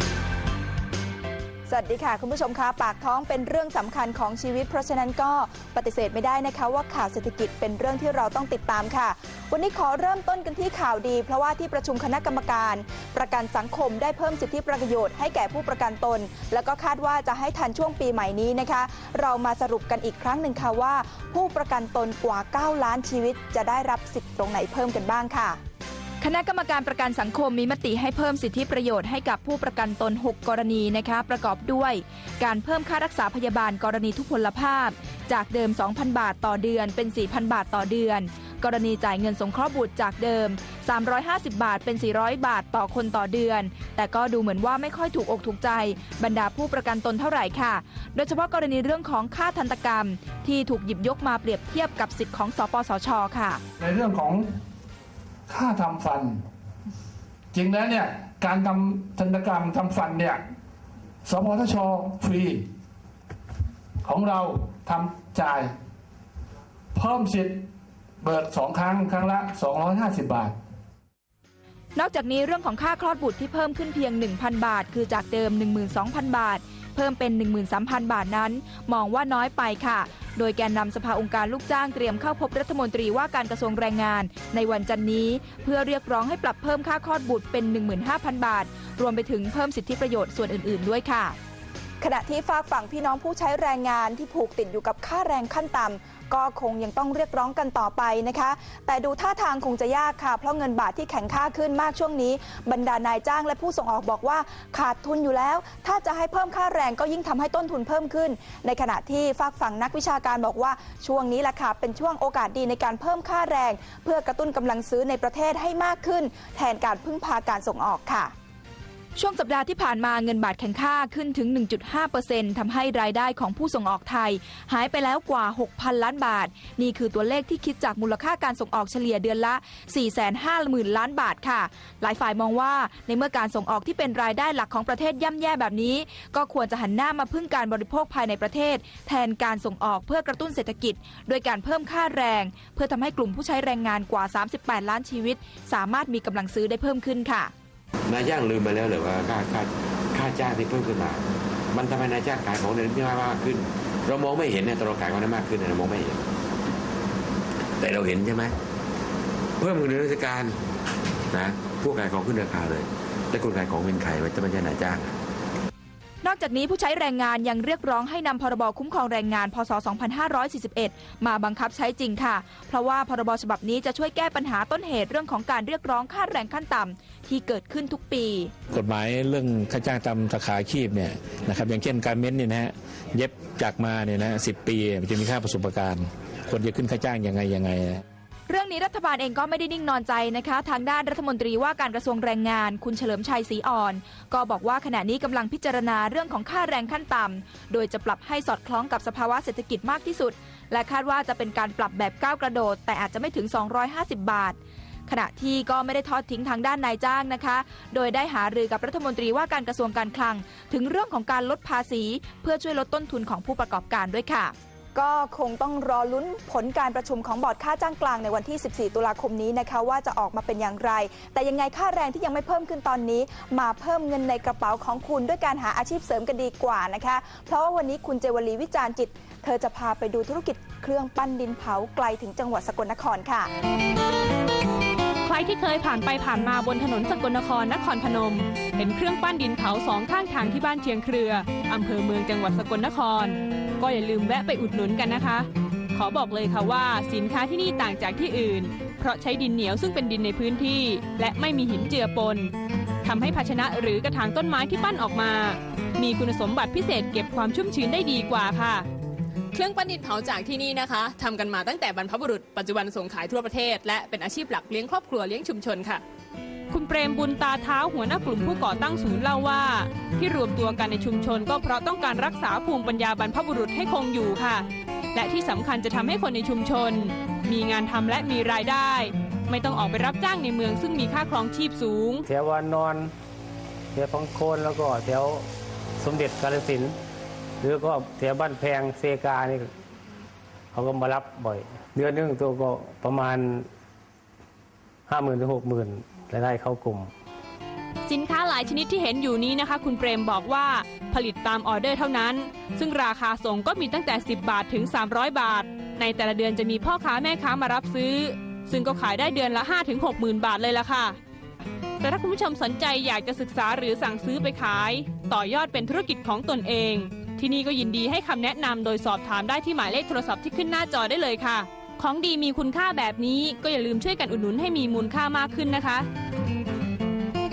สวัสดีค่ะ คุณผู้ชมคะปากท้องเป็นเรื่องสำคัญของชีวิต เพราะฉะนั้นก็ปฏิเสธไม่ได้นะคะว่าข่าวเศรษฐกิจเป็นเรื่องที่เราต้องติดตามค่ะ วันนี้ขอเริ่มต้นกันที่ข่าวดี เพราะว่าที่ประชุมคณะกรรมการ ประกันสังคมได้เพิ่มสิทธิประโยชน์ให้แก่ผู้ประกันตน แล้วก็คาดว่าจะให้ทันช่วงปีใหม่นี้นะคะ เรามาสรุปกันอีกครั้งหนึ่งค่ะว่า ผู้ประกันตนกว่า 9 ล้านชีวิต จะได้รับสิทธิ์ตรงไหนเพิ่มกันบ้างค่ะ คณะกรรมการประกันสังคมมีมติให้เพิ่มสิทธิประโยชน์ให้กับผู้ประกันตน 6 กรณีนะคะประกอบด้วย การเพิ่มค่ารักษาพยาบาลกรณีทุพพลภาพ จากเดิม 2,000 บาทต่อเดือนเป็น 4,000 บาทต่อเดือน กรณีจ่ายเงินสงเคราะห์บุตรจากเดิม 350 บาทเป็น 400 บาทต่อคนต่อเดือน แต่ก็ดูเหมือนว่าไม่ค่อยถูกอกถูกใจ บรรดาผู้ประกันตนเท่าไหร่ค่ะ โดยเฉพาะกรณีเรื่องของค่าทันตกรรม ที่ถูกหยิบยกมาเปรียบเทียบกับสิทธิ์ของสปสชค่ะ ในเรื่องของ ค่าทำฟัน จริงแล้วเนี่ย การทำทันกรรมทำฟันเนี่ยสพทชฟรี ของเราทำจ่าย เพิ่มสิทธิ์เบิกสองครั้ง ครั้งละ 250 บาทนอกจากนี้เรื่องของค่าคลอดบุตรที่เพิ่มขึ้นเพียง 1,000 บาท คือจากเดิม 12,000 บาท เพิ่มเป็น 13,000 บาทนั้น มองว่าน้อยไปค่ะ โดยแกนนำสภาองค์การลูกจ้างเตรียมเข้าพบรัฐมนตรีว่าการกระทรวงแรงงาน ในวันจันนี้ เพื่อเรียกร้องให้ปรับเพิ่มค่าคลอดบุตรเป็น 15,000 บาท รวมไปถึงเพิ่มสิทธิประโยชน์ส่วนอื่น ๆ ด้วยค่ะ ขณะที่ฝากฝั่งพี่น้องผู้ใช้แรงงานที่ผูกติดอยู่กับค่าแรงขั้นต่ำก็คงยังต้องเรียกร้องกันต่อไปนะคะ แต่ดูท่าทางคงจะยากค่ะ เพราะเงินบาทที่แข็งค่าขึ้นมากช่วงนี้ บรรดานายจ้างและผู้ส่งออกบอกว่าขาดทุนอยู่แล้ว ถ้าจะให้เพิ่มค่าแรงก็ยิ่งทำให้ต้นทุนเพิ่มขึ้น ในขณะที่ฝากฝั่งนักวิชาการบอกว่าช่วงนี้แหละค่ะเป็นช่วงโอกาสดีในการเพิ่มค่าแรง เพื่อกระตุ้นกำลังซื้อในประเทศให้มากขึ้น แทนการพึ่งพาการส่งออกค่ะ ช่วงสัปดาห์ที่ผ่านมาเงินบาทแข็งค่าขึ้นถึง 1.5%ทำให้รายได้ของผู้ส่งออกไทย หายไปแล้วกว่า 6,000 ล้านบาท นี่คือตัวเลขที่คิดจากมูลค่าการส่งออกเฉลี่ยเดือนละ 450,000 ล้านบาทค่ะ หลายฝ่ายมองว่าในเมื่อการส่งออกที่เป็นรายได้หลักของประเทศย่ำแย่แบบนี้ ก็ควรจะหันหน้ามาพึ่งการบริโภคภายในประเทศ แทนการส่งออกเพื่อกระตุ้นเศรษฐกิจ โดยการเพิ่มค่าแรง เพื่อทำให้กลุ่มผู้ใช้แรงงานกว่า 38 ล้านชีวิต สามารถมีกำลังซื้อได้เพิ่มขึ้นค่ะ นายจ้างลืมไปแล้วหรือว่าค่าค่าค่าจ้างที่เพิ่มขึ้นมา มันทำให้นายจ้างขายของในนี้มากขึ้น เรามองไม่เห็นเนี่ยแต่เราขายของได้มากขึ้นเรามองไม่เห็น แต่เราเห็นใช่ไหมเพิ่มเงินเดือนราชการนะผู้ขายของขึ้นราคาเลย แต่คนขายของเป็นใครมันจะไม่ใช่นายจ้างอะ นอกจากนี้ผู้ใช้แรงงานยังเรียกร้องให้นำพรบคุ้มครองแรงงาน พศ 2541 มาบังคับใช้จริงค่ะ เพราะว่าพรบฉบับนี้จะช่วยแก้ปัญหาต้นเหตุเรื่องของการเรียกร้องค่าแรงขั้นต่ำที่เกิดขึ้นทุกปี กฎหมายเรื่องค่าจ้างตามสาขาอาชีพเนี่ยนะครับอย่างเช่นการเม้นเนี่ยนะฮะเย็บจากมาเนี่ยนะสิปีมันจะมีค่าประสบการณ์ควรจะขึ้นค่าจ้างยังไงยังไงนะ เรื่องนี้รัฐบาลเองก็ไม่ได้นิ่งนอนใจนะคะ ทางด้านรัฐมนตรีว่าการกระทรวงแรงงาน คุณเฉลิมชัยศรีอ่อน ก็บอกว่าขณะนี้กำลังพิจารณาเรื่องของค่าแรงขั้นต่ำโดยจะปรับให้สอดคล้องกับสภาวะเศรษฐกิจมากที่สุด และคาดว่าจะเป็นการปรับแบบก้าวกระโดด แต่อาจจะไม่ถึง 250 บาท ขณะที่ก็ไม่ได้ทอดทิ้งทางด้านนายจ้างนะคะ โดยได้หารือกับรัฐมนตรีว่าการกระทรวงการคลัง ถึงเรื่องของการลดภาษี เพื่อช่วยลดต้นทุนของผู้ประกอบการด้วยค่ะ ก็คงต้องรอลุ้นผลการประชุมของบอร์ดค่าจ้างกลางในวันที่ 14 ตุลาคมนี้นะคะว่าจะออกมาเป็นอย่างไร แต่ยังไงค่าแรงที่ยังไม่เพิ่มขึ้นตอนนี้ มาเพิ่มเงินในกระเป๋าของคุณด้วยการหาอาชีพเสริมกันดีกว่านะคะ เพราะว่าวันนี้คุณเจวลีวิจารณ์จิต เธอจะพาไปดูธุรกิจเครื่องปั้นดินเผาไกลถึงจังหวัดสกลนครค่ะ ใครที่เคยผ่านไปผ่านมาบนถนนสกลนครนครพนม เห็นเครื่องปั้นดินเผาสองข้างทางที่บ้านเชียงเครือ อำเภอเมืองจังหวัดสกลนคร ก็อย่าลืมแวะไปอุดหนุนกันนะคะ ขอบอกเลยค่ะว่าสินค้าที่นี่ต่างจากที่อื่น เพราะใช้ดินเหนียวซึ่งเป็นดินในพื้นที่ และไม่มีหินเจือปนทำให้ภาชนะหรือกระถางต้นไม้ที่ปั้นออกมา มีคุณสมบัติพิเศษเก็บความชุ่มชื้นได้ดีกว่าค่ะ เครื่องปั้นดินเผาจากที่นี่นะคะทำกันมาตั้งแต่บรรพบุรุษปัจจุบันส่งขายทั่วประเทศ และเป็นอาชีพหลักเลี้ยงครอบครัวเลี้ยงชุมชนค่ะ คุณเปรมบุญตาเท้าหัวหน้ากลุ่มผู้ก่อตั้งศูนย์เล่าว่า ที่รวมตัวกันในชุมชน ก็เพราะต้องการรักษาภูมิปัญญาบรรพบุรุษให้คงอยู่ค่ะ และที่สำคัญจะทำให้คนในชุมชน มีงานทำและมีรายได้ ไม่ต้องออกไปรับจ้างในเมือง ซึ่งมีค่าครองชีพสูงแถวว่านอนถวพังโคนแล้วก็แถวสมเด็จกาลสินธุ์ หรือก็แถวบ้านแพงเซกานี่เขาก็มารับบ่อย เดือนนึงตัวก็ประมาณห้าหมื่นถึงหกหมื่นรายได้เข้ากลุ่ม สินค้าหลายชนิดที่เห็นอยู่นี้นะคะ คุณเปรมบอกว่าผลิตตามออเดอร์เท่านั้น ซึ่งราคาส่งก็มีตั้งแต่ 10 บาทถึง 300 บาท ในแต่ละเดือนจะมีพ่อค้าแม่ค้ามารับซื้อ ซึ่งก็ขายได้เดือนละ5ถึง6หมื่นบาทเลยล่ะค่ะ แต่ถ้าคุณผู้ชมสนใจอยากจะศึกษาหรือสั่งซื้อไปขาย ต่อยอดเป็นธุรกิจของตนเอง ที่นี่ก็ยินดีให้คำแนะนำโดยสอบถามได้ที่หมายเลขโทรศัพท์ที่ขึ้นหน้าจอได้เลยค่ะ ของดีมีคุณค่าแบบนี้ก็อย่าลืมช่วยกันอุดหนุนให้มีมูลค่ามากขึ้นนะคะ